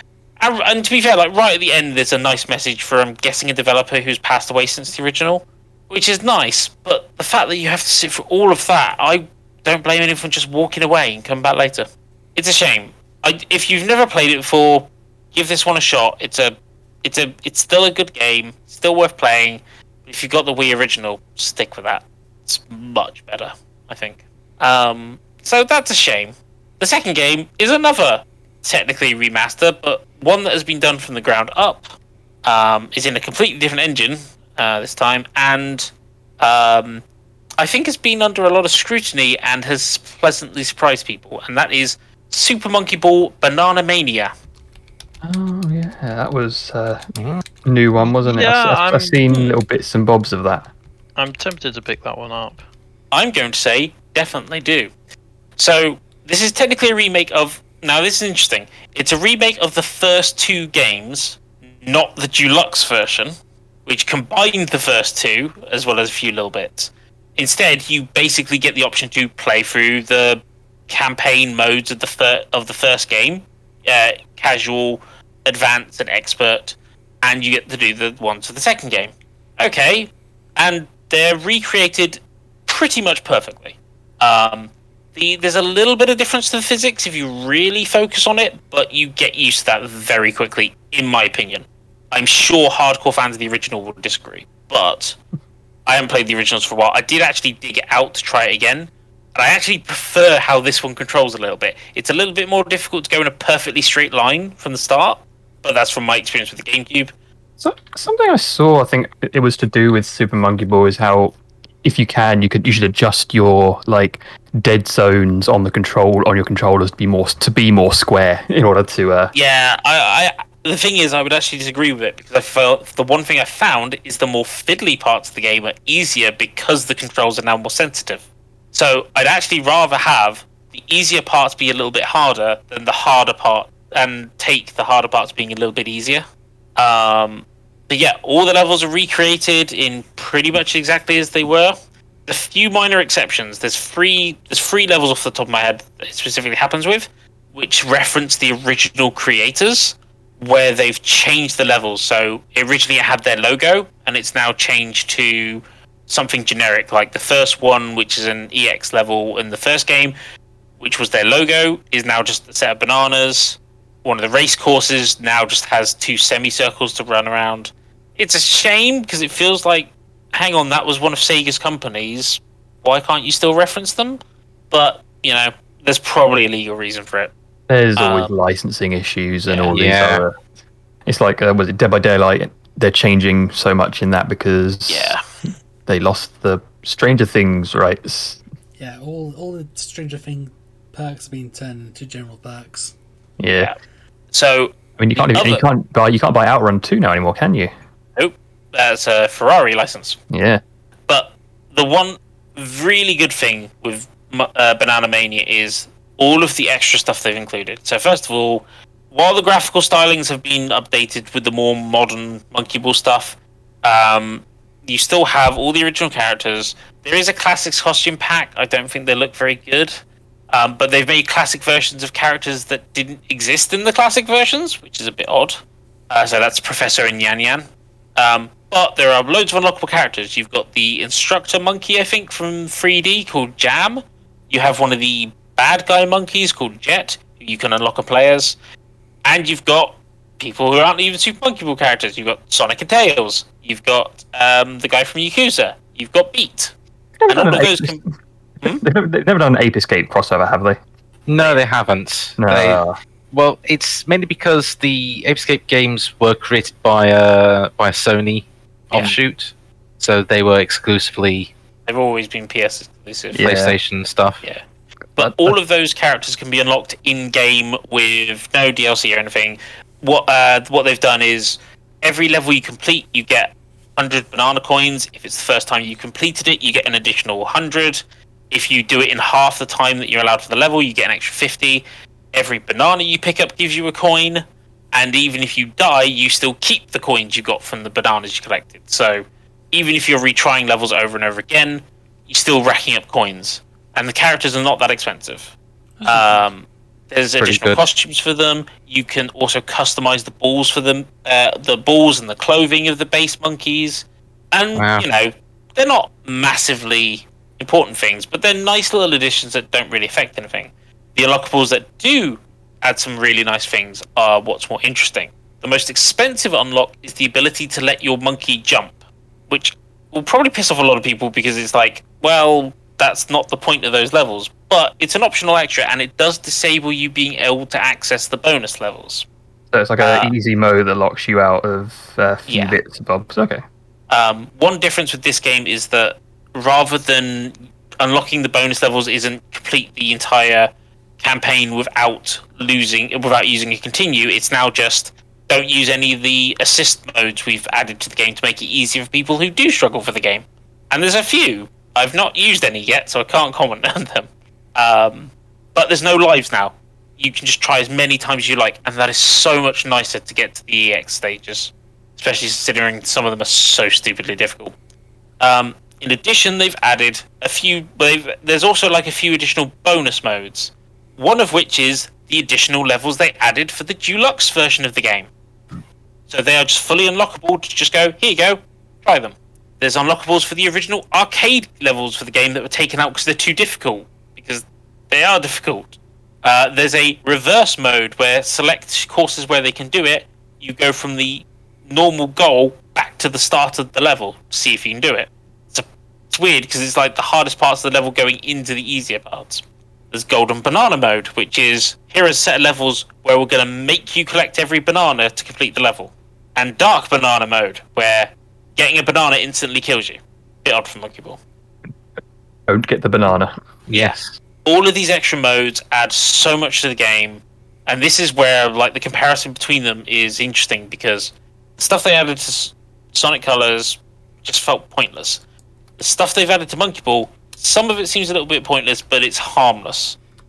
And, and to be fair, like right at the end, there's a nice message from I'm guessing a developer who's passed away since the original, which is nice. But the fact that you have to sit through all of that, I don't blame anyone for just walking away and come back later. It's a shame. I, if you've never played it before, give this one a shot. It's a, it's a, it's still a good game. Still worth playing. If you've got the Wii original, stick with that. It's much better, I think. Um, so that's a shame. The second game is another technically remaster, but one that has been done from the ground up. Um, is in a completely different engine uh, this time, and um, I think has been under a lot of scrutiny and has pleasantly surprised people. And that is Super Monkey Ball Banana Mania. Oh yeah, that was uh, a new one, wasn't it? Yeah, I've, I've, I've seen little bits and bobs of that. I'm tempted to pick that one up. I'm going to say definitely do. So this is technically a remake of. Now this is interesting. It's a remake of the first two games, not the deluxe version, which combined the first two as well as a few little bits. Instead, you basically get the option to play through the campaign modes of the fir- of the first game, uh, casual, advanced, and expert, and you get to do the ones for the second game. Okay, and they're recreated pretty much perfectly. Um, the, there's a little bit of difference to the physics if you really focus on it, but you get used to that very quickly, in my opinion. I'm sure hardcore fans of the original would disagree, but I haven't played the originals for a while. I did actually dig it out to try it again, and I actually prefer how this one controls a little bit. It's a little bit more difficult to go in a perfectly straight line from the start, but that's from my experience with the GameCube. So something I saw, I think it was to do with Super Monkey Ball, is how if you can, you could you should adjust your like dead zones on the control on your controllers to be more to be more square in order to. Uh, Yeah, I, I the thing is, I would actually disagree with it because I felt the one thing I found is the more fiddly parts of the game are easier because the controls are now more sensitive. So I'd actually rather have the easier parts be a little bit harder than the harder part, and take the harder parts being a little bit easier. Um, but yeah, all the levels are recreated in pretty much exactly as they were. A few minor exceptions. There's three. There's three levels off the top of my head that it specifically happens with, which reference the original creators, where they've changed the levels. So originally it had their logo, and it's now changed to something generic. Like the first one, which is an EX level in the first game, which was their logo, is now just a set of bananas. One of the race courses now just has two semicircles to run around. It's a shame because it feels like, hang on, that was one of Sega's companies. Why can't you still reference them? But you know, there's probably a legal reason for it. there's always Um, licensing issues and yeah. all these Yeah. other. It's like uh, was it Dead by Daylight? They're changing so much in that because Yeah. They lost the Stranger Things rights. Yeah, all all the Stranger Thing perks have been turned into general perks. Yeah. So I mean, you can't even, you can't buy you can't buy Outrun two now anymore, can you? Nope, that's a Ferrari license. Yeah. But the one really good thing with uh, Banana Mania is all of the extra stuff they've included. So first of all, while the graphical stylings have been updated with the more modern Monkey Ball stuff, um, you still have all the original characters. There is a classics costume pack. I don't think they look very good. Um, but they've made classic versions of characters that didn't exist in the classic versions, which is a bit odd. Uh, so that's Professor and Yan Yan. Um, but there are loads of unlockable characters. You've got the instructor monkey, I think, from 3D called Jam. You have one of the bad guy monkeys called Jet, you can unlock and play as. And you've got people who aren't even Super Monkey Ball characters. You've got Sonic and Tails. You've got um, the guy from Yakuza. You've got Beat. They've never done those Ape- can. They've never, done an Ape Escape crossover, have they? No, they haven't. No. They, well, it's mainly because the Ape Escape games were created by a by a Sony Yeah. offshoot, so they were exclusively They've always been PS exclusive. Yeah. PlayStation stuff. Yeah. But all of those characters can be unlocked in game with no DLC or anything. What uh, what they've done is every level you complete, you get 100 banana coins. If it's the first time you completed it, you get an additional 100. If you do it in half the time that you're allowed for the level, you get an extra 50. Every banana you pick up gives you a coin. And even if you die, you still keep the coins you got from the bananas you collected. So even if you're retrying levels over and over again, you're still racking up coins. And the characters are not that expensive. Um, there's Pretty additional good. costumes for them. You can also customize the balls for them, uh, the balls and the clothing of the base monkeys. And Wow. you know, they're not massively important things, but they're nice little additions that don't really affect anything. The unlockables that do add some really nice things are what's more interesting. The most expensive unlock is the ability to let your monkey jump, which will probably piss off a lot of people because it's like, well, that's not the point of those levels. But it's an optional extra, and it does disable you being able to access the bonus levels. So it's like Uh, an easy mode that locks you out of a few Yeah. bits and bobs. Okay. Um, one difference with this game is that rather than unlocking the bonus levels isn't complete the entire campaign without losing without using a continue, it's now just don't use any of the assist modes we've added to the game to make it easier for people who do struggle for the game. And there's a few. I've not used any yet, so I can't comment on them. Um, but there's no lives now. You can just try as many times as you like, and that is so much nicer to get to the EX stages especially considering some of them are so stupidly difficult. Um, in addition, they've added a few. There's also like a few additional bonus modes. One of which is the additional levels they added for the deluxe version of the game. So they are just fully unlockable. To just go here, you go, try them. There's unlockables for the original arcade levels for the game that were taken out because they're too difficult. Because they are difficult. Uh, there's a reverse mode where select courses where they can do it. You go from the normal goal back to the start of the level, see if you can do it. It's, a, it's weird because it's like the hardest parts of the level going into the easier parts. There's Golden Banana mode, which is here are a set of levels where we're going to make you collect every banana to complete the level. And Dark Banana mode, where getting a banana instantly kills you. Bit odd for Monkey Ball. Don't get the banana. Yes. all of these extra modes add so much to the game and this is where like the comparison between them is interesting because the stuff they added to sonic colors just felt pointless. The stuff they've added to monkey ball some of it seems a little bit pointless but it's harmless.